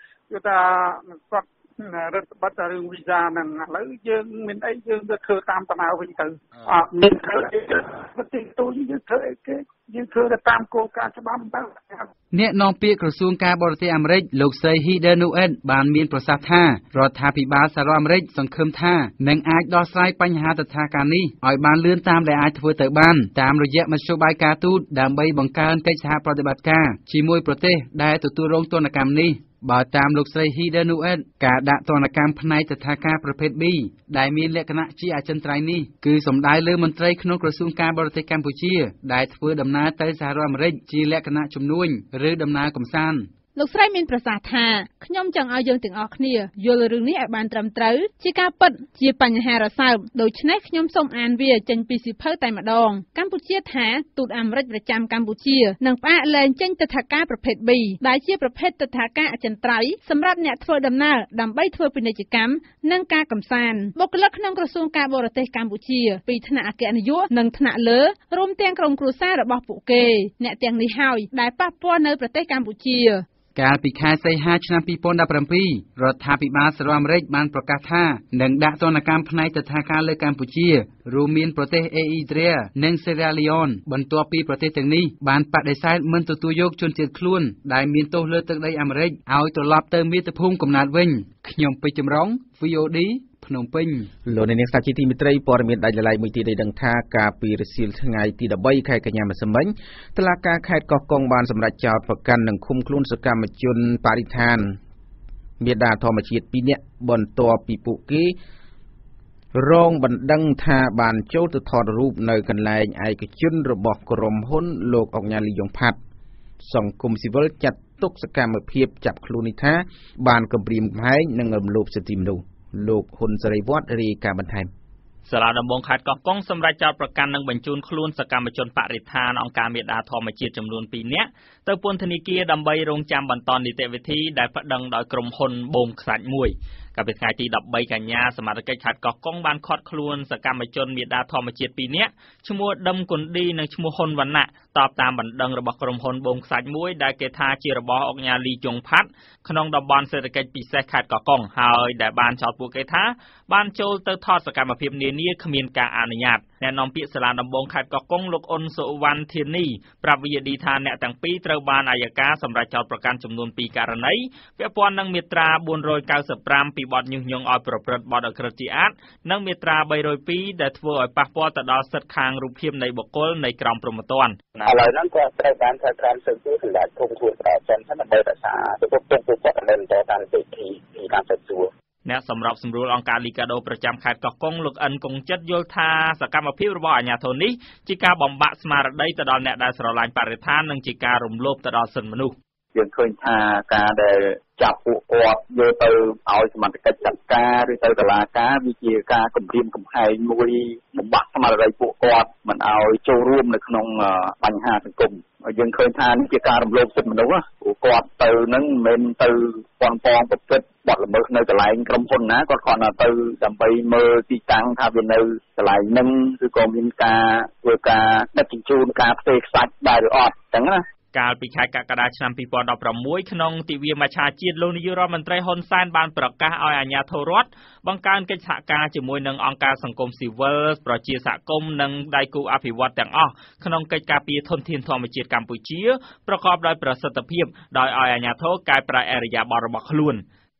គឺថាគាត់ រដ្ឋបတ်រឿងវីសាហ្នឹងឥឡូវយើងមានអីយើងទៅធ្វើតាមដំណើរវិញទៅអត់មានធ្វើអីប្រទេសទូយើងធ្វើអីគេយើងធ្វើទៅតាមគោលការណ៍ច្បាប់ទៅអ្នកនាំពាក្យក្រសួងការបរទេសអាមេរិកលោកស្រី Heather Nauert បានមានប្រសាសន៍ថារដ្ឋាភិបាលសហរដ្ឋអាមេរិកសង្ឃឹមថានឹងអាចដោះស្រាយបញ្ហាតថាការនេះឲ្យបានលឿនតាមដែលអាចធ្វើទៅបានតាមរយៈមធ្យោបាយការទូតដើម្បីបង្កើនកិច្ចសហប្រតិបត្តិការជាមួយប្រទេសដែលទទួលរងទណ្ឌកម្មនេះ បើតាមលោកស្រី Heather Nauert ការដាក់ទណ្ឌកម្មផ្នែកតថាការប្រភេទ B ដែលមានលក្ខណៈជាអចិន្ត្រៃយ៍នេះគឺសំដៅលើមន្ត្រីក្នុងក្រសួងការបរទេសកម្ពុជា ដែលធ្វើដំណើរទៅសហរដ្ឋអាមេរិកជាលក្ខណៈជំនួញ ឬដំណើរកម្សាន្ត លោកស្រីមានប្រសាសន៍ថាខ្ញុំចង់ឲ្យយើងទាំងអស់គ្នាយល់រឿងនេះឲ្យបានត្រឹមត្រូវជាការពិតជាបញ្ហារសើបដូច្នេះខ្ញុំសូមអានវាចេញពីសៀវភៅតែម្ដង កម្ពុជាថាទូតអាមេរិកប្រចាំកម្ពុជានឹងផ្អាកលែងចេញទិដ្ឋាការប្រភេទ B ដែលជាប្រភេទទិដ្ឋាការអចិន្ត្រៃយ៍សម្រាប់អ្នកធ្វើដំណើរដើម្បីធ្វើពាណិជ្ជកម្មនិងការកំសាន្តបុគ្គលិកក្នុងក្រសួងការបរទេសកម្ពុជាពីថ្នាក់អគ្គនាយកនិងថ្នាក់លើរួមទាំងក្រុមគ្រួសាររបស់ពួកគេ អ្នកទាំងនេះហើយដែលប៉ះពាល់នៅប្រទេសកម្ពុជា កាលពីខែសីហាឆ្នាំ2017រដ្ឋាភិបាលសហរដ្ឋអាមេរិកបានប្រកាសថានឹងដាក់ទណ្ឌកម្មផ្នែកទិដ្ឋាការលើកម្ពុជា រួមមានប្រទេសអេអ៊ីដ្រានិងសេរ៉ាលីយ៉ូនបន្ទាប់ពីប្រទេសទាំងនេះបានបដិសេធមិនទទួលយកជនជាតិខ្លួនដែលមានទោសលើទឹកដីអាមេរិកឲ្យត្រឡប់ទៅមាតុភូមិកំណើតវិញខ្ញុំពេជ្រចម្រុង VOD ភ្នំពេញលោកនាងសាជីទីមិត្តរីព័ត៌មានដាច់ដライមួយទៀតឲ្យដឹងថាការពីរសៀលថ្ងៃទី13ខែកញ្ញាម្សិលមិញតុលាការខេត្តកោះកុងបានសម្រេចចោទប្រកាន់និងឃុំខ្លួនសកម្មជនបរិស្ថានមេដាធម្មជាតិ2នាក់បន្ទាប់ពីពួកគេរងបណ្ដឹងថាបានចូលទៅថតរូបនៅកន្លែងឯកជនរបស់ក្រុមហ៊ុនលោកអុកញ៉ាលីយ៉ុងផាត់សង្គមស៊ីវិលចាត់ទុកសកម្មភាពចាប់ខ្លួននេះថាបានគំរាមកំហែងនិងរំលោភសិទ្ធិមនុស្ស លោកហ៊ុនសេរីវត្តរាយការណ៍បន្ថែមសាលាដំបងខេត្តកោះកុងសម្រេចចោទប្រកាន់និងបញ្ជូនខ្លួនសកម្មជនបរិស្ថានអង្គការមេដាធម្មជាតិចំនួន2នាក់ ទៅពន្ធនាគារដើម្បីរងចាំបន្តនីតិវិធីដែលប្តឹងដោយក្រុមហ៊ុនបូមខ្សាច់មួយកាលពីថ្ងៃទី13កញ្ញាសមាជិកខេត្តកោះកុងបានឃាត់ខ្លួនសកម្មជនមេដាធម្មជាតិ2នាក់ឈ្មោះដឹមគុនឌីនិងឈ្មោះហ៊ុនវណ្ណៈតបតាមបណ្ដឹងរបស់ក្រុមហ៊ុនបូមខ្សាច់មួយដែលគេថាជារបស់អុកញ៉ាលីជុងផាត់ក្នុងតំបន់សេដ្ឋកិច្ចពិសេសខេត្តកោះកុងហើយដែលបានចោទពួកគេថាបានចូលទៅថតសកម្មភាពនានាគ្មានការអនុញ្ញាត អ្នកនាំពាក្យសាលាដំបងខេត្តកោះកុងលោកអ៊ុនសុវណ្ណធានីប្រាប់វិយាឌីថាអ្នកទាំងពីរត្រូវបានអាយកាសម្រេចចោទប្រកាន់ចំនួន2ករណីពាក់ព័ន្ធនឹងមាត្រា495ពីបទញុះញង់ឲ្យប្រព្រឹត្តបទអក្រិតជាអាតនិងមាត្រា302ដែលធ្វើឲ្យប៉ះពាល់ទៅដល់សិទ្ធិខាងរូបភាពនៃបុគ្គលនៃក្រមព្រហ្មទណ្ឌឥឡូវហ្នឹងក៏ត្រូវបានថាក្រមសិទ្ធិសម្រាប់គុំខ្លួនប្រសិនដើម្បីរក្សាទៅពុកពុកពុកមិនទៅតាមវិធីពីតាមសិទ្ធិ អ្នកសម្របសម្រួលអង្គការលីកាដូប្រចាំខេត្តកោះកុងលោកអិនកុងចិត្តយល់ថាសកម្មភាពរបស់អាជ្ញាធរនេះជាការបំបាក់ស្មារតីទៅដល់អ្នកដែលស្រឡាញ់បរិស្ថាននិងជាការរំលោភទៅដល់សិទ្ធិមនុស្សយើងឃើញថាការដែល ចាប់ពួកគាត់យកទៅឲ្យសមត្ថកិច្ចចាត់ការឬទៅតុលាការវាជាការគំរាមកំហែងមួយបំបាក់ស្មារតីពួកគាត់មិនឲ្យចូលរួមនៅក្នុងបញ្ហាសង្គមយើងឃើញថានេះជាការរំលោភសិទ្ធិមនុស្សព្រោះគាត់ទៅនឹងមិនមែនទៅប៉ុនប៉ងប្រព្រឹត្តបទល្មើសនៅកន្លែងក្រុមហ៊ុនណាគាត់គ្រាន់តែទៅដើម្បីមើលទីតាំងថាវានៅកន្លែងហ្នឹងឬក៏មានការធ្វើការដឹកជញ្ជូនការផ្ទេរខ្សាច់ដែរឬអត់អញ្ចឹងណា កាលពីខែកក្កដាឆ្នាំ2016ក្នុងទិវាមច្ឆជាតិលោកនាយករដ្ឋមន្ត្រីហ៊ុនសែនបានប្រកាសឲ្យអាជ្ញាធររដ្ឋបង្កើនកិច្ចសហការជាមួយនឹងអង្គការសង្គមស៊ីវិលប្រជាសហគមន៍និងដៃគូអភិវឌ្ឍទាំងអស់ក្នុងកិច្ចការពារធនធានធម្មជាតិកម្ពុជាប្រកបដោយប្រសិទ្ធភាពដោយឲ្យអាជ្ញាធរកែប្រែអរិយាប័ត្ររបស់ខ្លួន